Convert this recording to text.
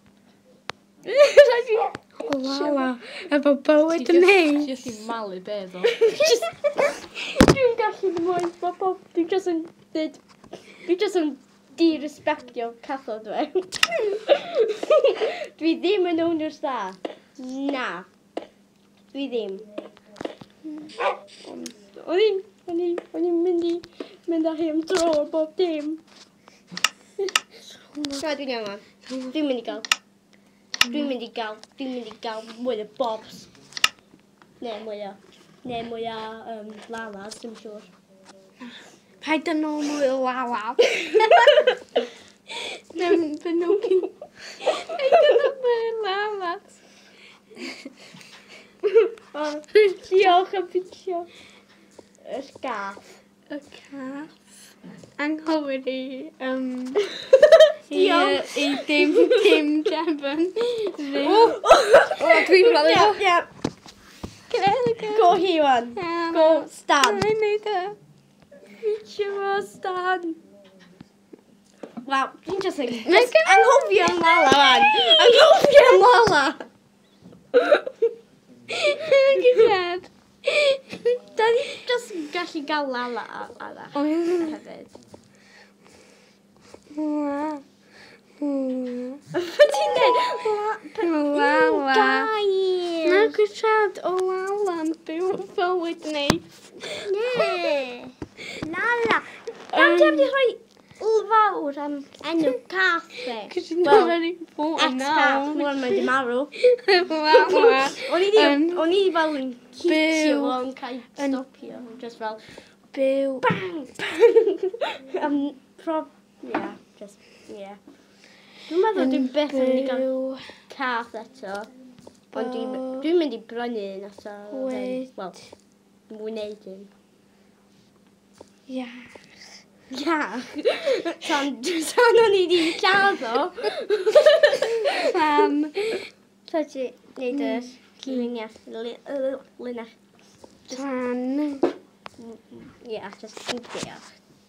Wala, efo bywyd yn ei. Jyst i'n malu beth o. Dwi'n gallu mwyn bob, Dwi'n jyst yn dweud... Dwi'n jyst yn di-respectio cathod fe. Dwi ddim yn owners dda. Na. Dwi ddim. O'n i'n, o'n i'n, o'n i'n mynd i, mynd â hi am dro o bob dim. Na, dwi'n iawn man. Dwi'n mynd i gael. Dwi'n mynd i gael, dwi'n mynd i gael mwy o bobs. Ne, mwy o, ne, mwy o um, lalas, dwi'n siŵr. Paid yn ôl mwy o lalas. Neu, byn nhw gyn... Paid yn ôl mwy o lalas. Diolch am fideo. Y gaff. Y caff. Anghywir i... Um, Diolch. I, dim, dim Jefn. O, dwi'n rhaid i Ie, ie. Go hi, wan. Go, Stan. Mae'n neud e. Fideo fo, Stan. Wel, dwi'n just yn... Anghofio am Lala, wan. Anghofio am Lala. Gyfeb. Da ni just gallu gael lala arall hefyd. Fy ti'n dweud? Lala. Gair. Na gwrdd o lala yn byw yn fywyd ni. Ne. Lala. Nawr dwi'n rhoi o fawr am enw cath fi. Cys i'n well, very important now. Ex-cath, mwyn mae'n marw. Wel, O'n i di o'n i fel yn cutio o'n cael stopio. Just fel, byw. Bang! Bang! um, prob... Yeah, just, yeah. Dwi'n meddwl dwi'n beth yn mynd i gael cath eto. Ond dwi'n mynd i brynu un eto. Wait. Wel, mwy neud un. Yeah iach. Tan, tan o'n i wedi lladd um, so ti wneud y mm. luniau, lunach. Tan. Ie, just yn diolch.